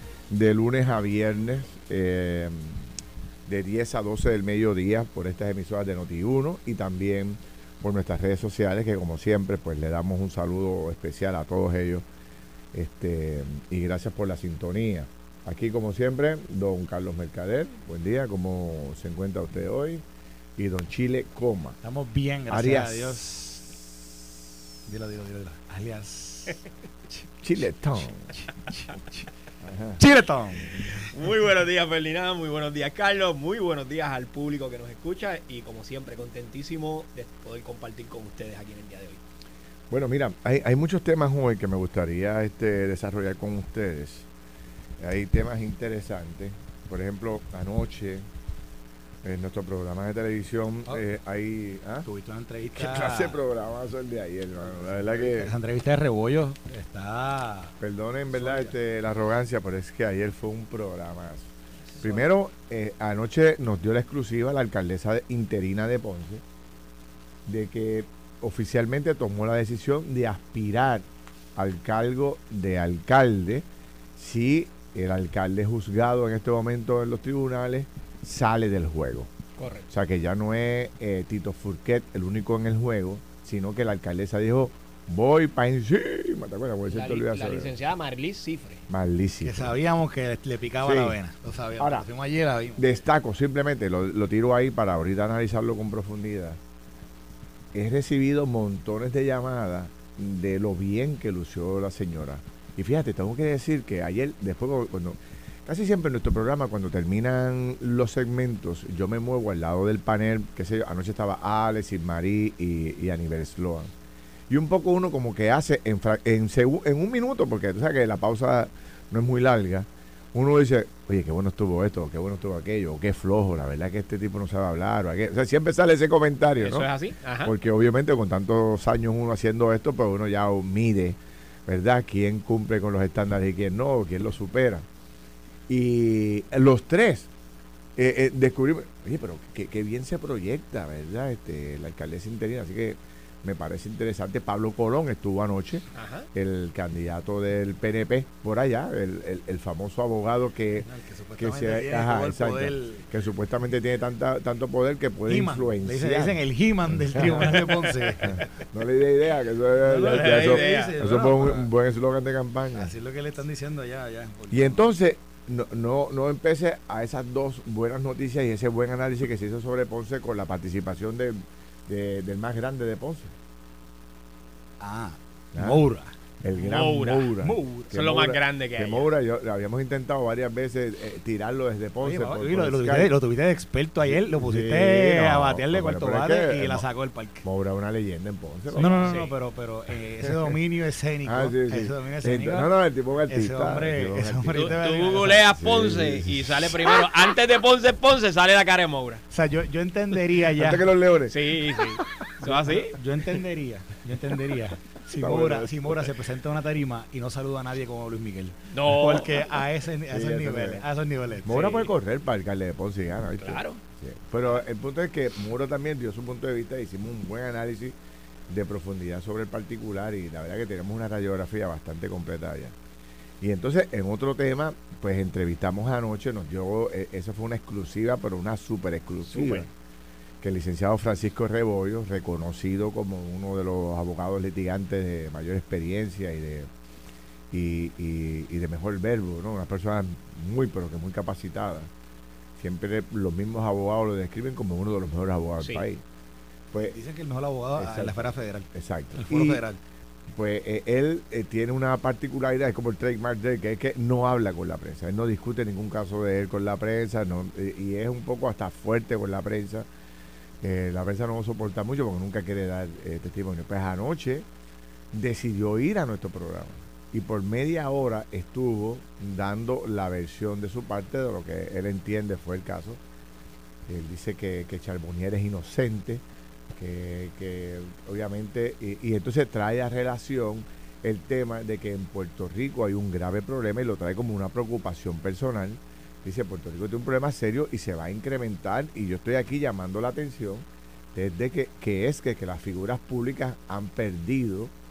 de lunes a viernes, eh, de 10 a 12 del mediodía por estas emisoras de Noti1 y también por nuestras redes sociales, que como siempre, pues le damos un saludo especial a todos ellos. Este, y gracias por la sintonía. Aquí, como siempre, don Carlos Mercader. Buen día, ¿cómo se encuentra usted hoy? Y don Chile Coma. Estamos bien, gracias Arias. a Dios. Dilo, dilo, dilo. dilo. Alias. Chile Town. Muy buenos días, Ferdinand. Muy buenos días, Carlos. Muy buenos días al público que nos escucha. Y como siempre, contentísimo de poder compartir con ustedes aquí en el día de hoy. Bueno, mira, hay, hay muchos temas hoy que me gustaría este, desarrollar con ustedes. Hay temas interesantes. Por ejemplo, anoche en nuestro programa de televisión Oh. eh, hay... ¿ah? Tuviste una ¿Qué entrevista. clase de programa son el de ayer, hermano? La verdad que... Esa entrevista de Rebollo está. Perdonen, ¿verdad? Este, la arrogancia, pero es que ayer fue un programa. Primero, eh, anoche nos dio la exclusiva la alcaldesa de- interina de Ponce de que oficialmente tomó la decisión de aspirar al cargo de alcalde si el alcalde juzgado en este momento en los tribunales sale del juego. Correcto. O sea que ya no es eh, Tito Furquet el único en el juego, sino que la alcaldesa dijo, voy para encima. ¿Te acuerdas? Porque La, li- la saber. licenciada Marlis Cifre. Malísimo. Que sabíamos que le picaba Sí. la vena. Lo sabíamos. Ahora, Lo fuimos ayer, la vimos. Destaco simplemente, lo, lo tiro ahí para ahorita analizarlo con profundidad. He recibido montones de llamadas de lo bien que lució la señora. Y fíjate, tengo que decir que ayer, después cuando- cuando, casi siempre en nuestro programa, cuando terminan los segmentos, yo me muevo al lado del panel, que sé yo, anoche estaba Alex, Marí y, y Aníbal Sloan. Y un poco uno como que hace en, en, en un minuto, porque tú sabes que la pausa no es muy larga, uno dice, oye, qué bueno estuvo esto, qué bueno estuvo aquello, o qué flojo, la verdad que este tipo no sabe hablar. O, o sea, siempre sale ese comentario, Eso ¿no? es así. Ajá. Porque obviamente con tantos años uno haciendo esto, pues uno ya mide, ¿verdad? Quién cumple con los estándares y quién no, quién lo supera. Y los tres eh, eh, descubrimos, oye, pero qué, bien se proyecta, ¿verdad? Este, la alcaldesa interina, así que me parece interesante. Pablo Colón estuvo anoche, Ajá. el candidato del PNP por allá, el, el- el famoso abogado que, que que, supuestamente se- tiene ajá, exacto, que supuestamente tiene tanta, tanto poder que puede He-Man. Le influenciar. dicen, le dicen el He-Man del Tribunal de Ponce. No le di idea, que eso, es- No eso- idea. eso fue un, un buen eslogan de campaña. Así es lo que le están diciendo ya, ya. Y entonces, no, no, no empecé a esas dos buenas noticias y ese buen análisis que se hizo sobre Ponce con la participación del- de- del más grande de Ponce, Ah, Ah. Moura. El gran Moura. Moura. Eso es lo más grande que que hay. Moura, yo, lo habíamos intentado varias veces eh, tirarlo desde Ponce. Oye, por- oye, por lo, tuviste, lo tuviste de experto ayer, lo pusiste Sí, no, a batearle cuarto bate que y la Mo- sacó del parque. Moura es una leyenda en Ponce. No, no, no, Sí. no, pero, pero eh, ese dominio escénico, Ah, sí, sí. ese dominio escénico, No, no, el tipo es ese artista. hombre- el tipo es ese artista. hombre- Tú, tú googleas Ponce y sale primero. Antes de Ponce, Ponce sale la cara de Moura. o sea, yo, yo entendería ya, Antes que los leones. Sí, sí. ¿Eso es así? yo entendería, yo entendería si bueno. si Moura se presenta a una tarima y no saluda a nadie como Luis Miguel. No. Porque a, ese, a Sí, esos niveles, nivel. a esos niveles. Moura Sí. puede correr para el alcalde de Ponce y gana, ¿viste? Claro. Sí. Pero el punto es que Muro también dio su punto de vista y hicimos un buen análisis de profundidad sobre el particular y la verdad que tenemos una radiografía bastante completa allá. Y entonces, en otro tema, pues entrevistamos anoche, nos dio, eh, eso fue una exclusiva, pero una súper exclusiva. Que el licenciado Francisco Rebollo, reconocido como uno de los abogados litigantes de mayor experiencia y de y, y- y de mejor verbo, ¿no? Una persona muy, pero que muy capacitada. Siempre los mismos abogados lo describen como uno de los mejores abogados Sí. del país. Pues, Dicen que el mejor abogado Exacto. en la esfera federal, exacto. el foro Y, federal. Pues eh, él eh, tiene una particularidad, es como el trademark de él, que es que no habla con la prensa. Él no discute ningún caso de él con la prensa no, eh, y es un poco hasta fuerte con la prensa. Eh, la prensa no soporta mucho porque nunca quiere dar eh, testimonio. Pues anoche decidió ir a nuestro programa y por media hora estuvo dando la versión de su parte de lo que él entiende fue el caso. Él dice que, que Charbonnier es inocente, que, que obviamente, y, y entonces trae a relación el tema de que en Puerto Rico hay un grave problema y lo trae como una preocupación personal. Dice, Puerto Rico tiene un problema serio y se va a incrementar y yo estoy aquí llamando la atención desde que, que es que, que las figuras públicas han perdido